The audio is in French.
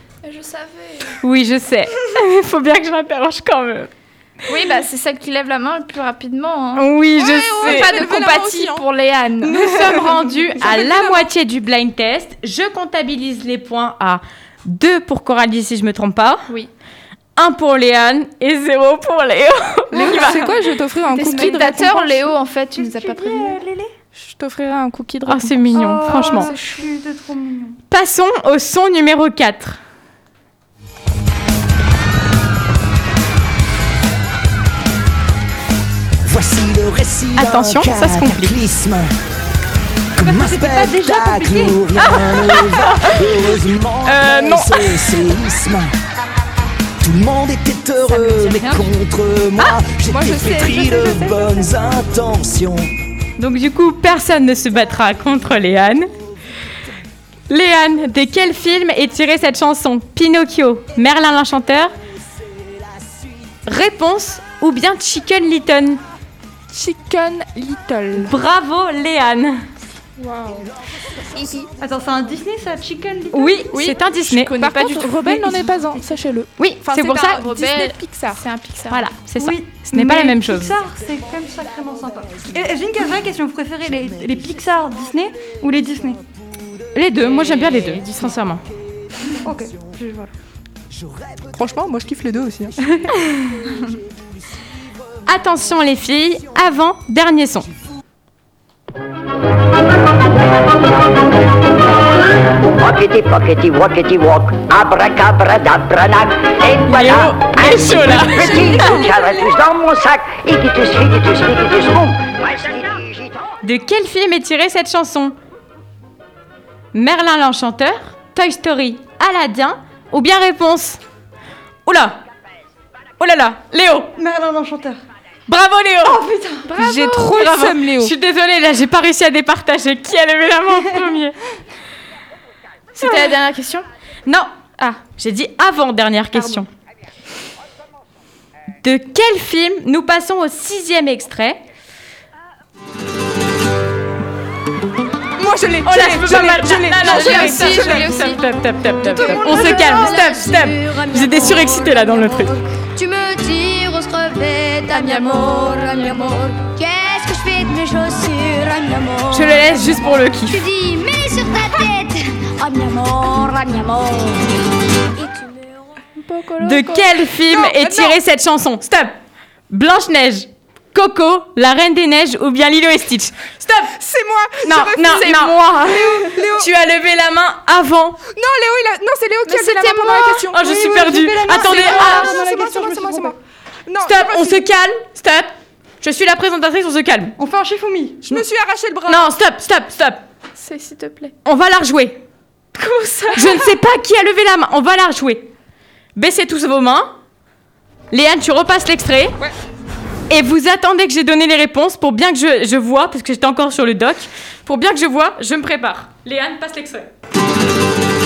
Je savais. Oui, je sais. Il faut bien que je m'interroge quand même. Oui, bah c'est celle qui lève la main le plus rapidement. hein. Oui, je On fait sais. pas j'ai de levé la main compatie aussi, hein. pour Léane. Nous sommes rendus à la moitié du blind test. Je comptabilise les points à 2 pour Coralie, si je me trompe pas. Oui. 1 pour Léane et 0 pour Léo. c'est quoi Je vais t'offrir un T'es cookie de spectateur, récompense. Léo, en fait, tu nous as pas prévenu. Je t'offrirai un cookie de Oh, récompense. c'est mignon, Oh, franchement. C'est chou, c'est trop mignon. Passons au son numéro 4. Voici le récit Attention, d'un ça se complique. cataclysme. Comme un spectacle où rien ne va. Heureusement, Euh, après non. ce séisme, Tout le monde était heureux, mais contre moi, Ah, moi, je j'étais sais, je pétri sais, je sais, de je bonnes intentions. Donc du coup, personne ne se battra contre Léane. Léane, de quel film est tirée cette chanson Pinocchio, Merlin l'Enchanteur Réponse ou bien Chicken Little Chicken Little. Bravo Léane Attends, c'est un Disney ça, Chicken Little Oui, c'est un Disney. Par contre, Rebelle n'en est pas un, sachez-le. Oui, Enfin, c'est pour un ça. Disney Pixar. C'est un Pixar. Voilà, c'est ça. Oui, Ce n'est pas la mais même chose. Pixar, c'est quand même sacrément sympa. Et et j'ai une vraie question, vous préférez les, les Pixar Disney ou les Disney Les deux, moi j'aime bien les deux, sincèrement. Ok, je- voilà. Franchement, moi je kiffe les deux aussi. hein. Attention les filles, avant dernier son. Rockety, pockety, walkety, walk, abracadabranak, et voilà un petit plus petit que caratus dans mon sac, igitus, figitus, figitus, boum, prestidigitant. De quel film est tirée cette chanson Merlin l'Enchanteur, Toy Story, Aladdin ou bien réponse Oula Oh là là, Léo Merlin l'Enchanteur. Bravo Léo J'ai trop le seum, Léo Je suis désolée, là j'ai pas réussi à départager qui a levé la main en premier. C'était la dernière question Non Ah, j'ai dit avant dernière question. De quel film nous passons au sixième extrait Moi je l'ai, Oh là, je je l'ai, peux je pas l'ai, mal. je l'ai, Là, là, je je l'ai, l'ai aussi, je je l'ai. l'ai aussi. Stop, stop, stop, stop, stop. On se calme, stop, stop. Vous êtes des surexcités là dans le truc. Tu me tires au crevette, à mi amor, à mi amor. Qu'est-ce que je fais de mes chaussures, à mi amor Je le laisse juste pour le kiff. Tu dis, mets sur ta tête, à mi amor, à mi amor. Et tu me De quel film Non, est tirée cette chanson Stop Blanche-Neige, Coco, La Reine des Neiges ou bien Lilo et Stitch Stop C'est Non, moi je refuse. non, C'est non moi. Léo. Oh, Tu as levé la main avant Non, Léo, il a... Non, c'est Léo qui Mais a levé la c'était main pendant la moi. question. Oh, je suis perdue. levé la main. Attendez, C'est moi, ah. non, non, Pendant la c'est moi, question, c'est je moi, c'est me suis moi, c'est moi. Non, Stop, je on refuse. se calme Stop Je suis la présentatrice, on se calme On fait un Shifumi. Je me suis arraché le bras. Non, stop, stop, stop C'est s'il te plaît. On va la rejouer Comment ça Je ne sais pas qui a levé la main, on va la rejouer Baissez tous vos mains Léane, tu repasses l'extrait Ouais. Et vous attendez que j'ai donné les réponses pour bien que je, je vois, parce que j'étais encore sur le doc, pour bien que je vois, je me prépare. Léane, passe l'extrait.